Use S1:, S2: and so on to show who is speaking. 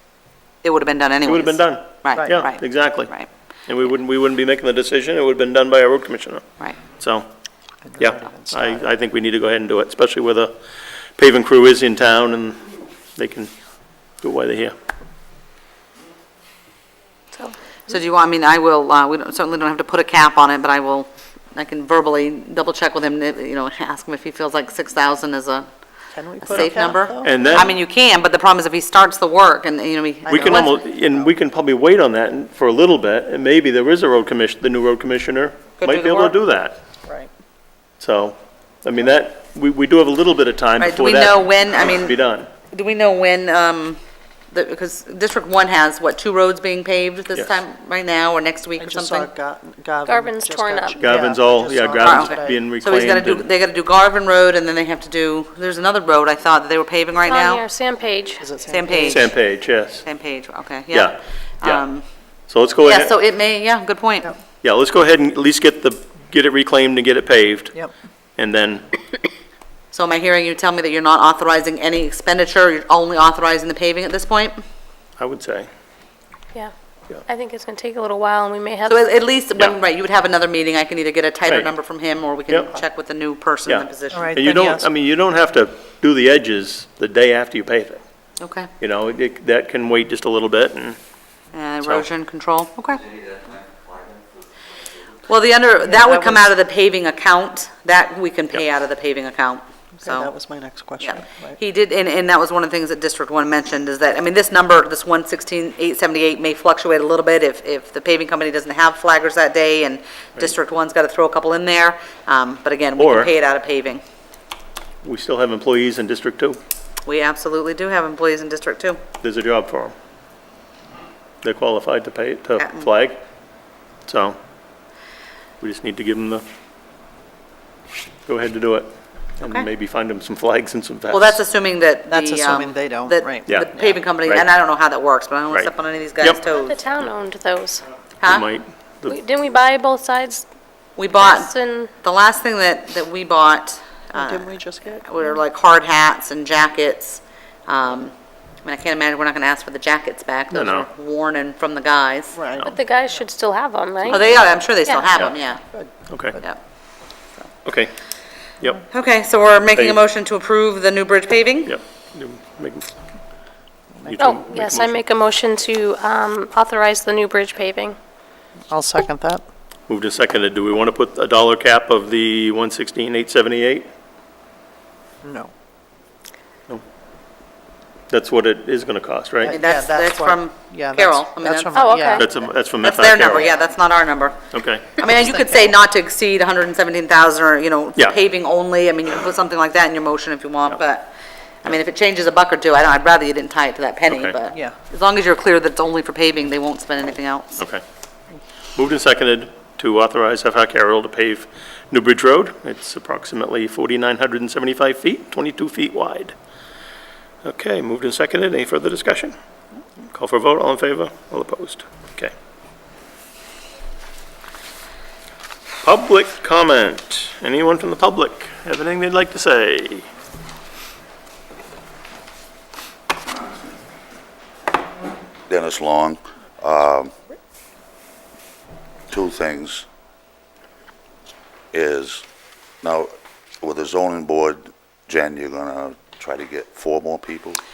S1: It would have been done
S2: it
S1: anyways.
S2: would have been done.
S1: Right,
S2: Yeah,
S1: right,
S2: exactly.
S1: right,
S2: And we wouldn't, we wouldn't be making the decision, it would have been done by a road commissioner.
S1: right.
S2: So, yeah, I, I think we need to go ahead and do it, especially where the paving crew is in town and they can do it while they're here.
S1: So do you want, I mean, I will, uh, we don't- certainly don't have to put a cap on it, but I will, I can verbally double-check with him, uh, you know, ask him if he feels like 6,000 is a
S3: Can we
S1: a
S3: put a
S1: safe
S3: cap,
S1: number.
S3: though?
S2: And then-
S1: I mean, you can, but the problem is if he starts the work and, you know, he.
S2: We can
S1: let's-
S2: almost, and we can probably wait on that and- for a little bit, and maybe there is a road commission, the new road commissioner
S1: Could do
S2: might be
S1: the
S2: able
S1: work.
S2: to do that.
S3: Right.
S2: So, I mean, that, we, we do have a little bit of time
S1: Right, do
S2: before
S1: we
S2: that.
S1: know when- I
S2: needs to
S1: mean-
S2: Be done.
S1: Do we know when, um, the- because District 1 has, what, two roads being paved this
S2: Yes.
S1: time, right now, or next week
S3: I
S1: or
S3: just saw
S1: something?
S3: Gar- Garvin.
S4: Garvin's
S3: just
S4: torn
S3: got
S4: up.
S3: ch-
S2: Garvin's
S3: I
S2: all,
S3: just
S2: yeah,
S3: saw
S1: Oh,
S2: Garvin's
S3: that.
S1: okay.
S2: being
S1: So he's got to
S2: reclaimed.
S1: do,
S2: and-
S1: they got to do Garvin Road, and then they have to do, there's another road, I thought, that they were paving right
S4: On
S1: now?
S4: here, Sam Page.
S3: Is it Sam
S1: Same page.
S2: Same page, yes.
S1: Same page, okay,
S2: Yeah,
S1: yeah.
S2: yeah.
S1: Um,
S2: So let's go
S1: Yeah,
S2: ahead,
S1: so it may, yeah, good point.
S2: yeah, let's go ahead and at least get the, get it reclaimed and get it paved.
S3: Yep.
S2: And then,
S1: So am I hearing you tell me that you're not authorizing any expenditure, you're only authorizing the paving at this point?
S2: I would say,
S4: Yeah.
S2: Yeah.
S4: I think it's going to take a little while, and we may have,
S1: So at at least,
S2: Yeah.
S1: when, right, you would have another meeting, I can either get a tighter
S2: Right.
S1: number from him, or we
S2: Yep.
S1: can check with the new person in the
S2: Yeah.
S1: position.
S3: All right,
S2: and you don't,
S3: then yes.
S2: I mean, you don't have to do the edges the day after you pave it.
S1: Okay,
S2: You know, it- that can wait just a little bit and
S1: And
S2: So-
S1: uh, erosion control, okay. Well, the under, that would
S3: that
S1: come
S3: was-
S1: out of the paving account, that we can pay out of the paving account,
S3: Okay,
S1: so.
S3: That was my next question.
S1: Yeah,
S3: right.
S1: he did, and, and that was one of the things that District One mentioned, is that, I mean, this number, this one sixteen, eight seventy-eight may fluctuate a little bit if, if the paving company doesn't have flaggers that day, and District One's gotta throw a couple in there, um, but again, we
S2: Or-
S1: can pay it out of paving.
S2: we still have employees in District Two.
S1: We absolutely do have employees in District Two.
S2: There's a job for them. They're qualified to pay, to
S1: Yeah.
S2: flag, so we just need to give them the, go ahead to do it. And
S1: Okay.
S2: maybe find them some flags and some vests.
S1: Well, that's assuming that the,
S3: That's assuming
S1: um,
S3: they don't,
S1: that
S3: right.
S2: Yeah.
S1: The paving company,
S2: Right.
S1: and I don't know how that works, but I don't wanna
S2: Right.
S1: step on any of these
S2: Yep.
S1: guys'
S4: the
S1: toes.
S4: town owned those.
S2: We
S1: Huh?
S2: might, the-
S4: We- Didn't we buy both sides?
S1: We bought,
S4: Vests and-
S1: the last thing that, that we bought, uh,
S3: Oh, Didn't we just get?
S1: were like hard hats and jackets. Um, I mean, I can't imagine, we're not gonna ask for the jackets back.
S2: No,
S1: Those
S2: no.
S1: were worn and from the guys.
S3: Right.
S4: But the guys should still have them,
S1: Oh,
S4: right?
S1: they are, I'm sure they still
S4: Yeah.
S1: have them, yeah.
S2: okay,
S1: Yep.
S2: okay, yep,
S1: Okay, so we're making a
S2: Pave.
S1: motion to approve the new bridge paving?
S2: yep. You make- you two
S4: Oh,
S2: make a
S4: yes, I
S2: motion.
S4: make a motion to um, authorize the new bridge paving.
S3: I'll second that.
S2: Moved and seconded, do we want to put a dollar cap of the one sixteen, eight seventy-eight?
S3: No.
S2: That's what it is going to cost,
S1: I mean,
S2: right?
S1: that's,
S3: Yeah,
S1: that's
S3: what-
S1: from
S3: yeah, that's-
S1: Carol. I mean, that's-
S3: that's from-
S4: Oh,
S3: yeah.
S4: okay.
S2: That's, a- that's from
S1: That's
S2: FI
S1: their number,
S2: Carroll.
S1: yeah, that's not our number.
S2: Okay,
S1: I mean, you could say not to exceed 117,000, or, you know,
S2: Yeah.
S1: paving only, I mean, you can put something like that in your motion if you want, but, I mean, if it changes a buck or two, I don't, I'd rather you didn't tie it to that penny,
S2: Okay.
S1: but.
S3: Yeah.
S1: As long as you're clear that it's only for paving, they won't spend anything else.
S2: okay. Moved and seconded to authorize FI Carroll to pave New Bridge Road. It's approximately 4,975 feet, 22 feet wide. Okay, moved and seconded, any further discussion? Call for a vote, all in favor, all opposed? Okay. Public comment. Anyone from the public have anything they'd like to say?
S5: Dennis Long. Um, Two things is, now, with the zoning board, Jen, you're gonna try to get four more people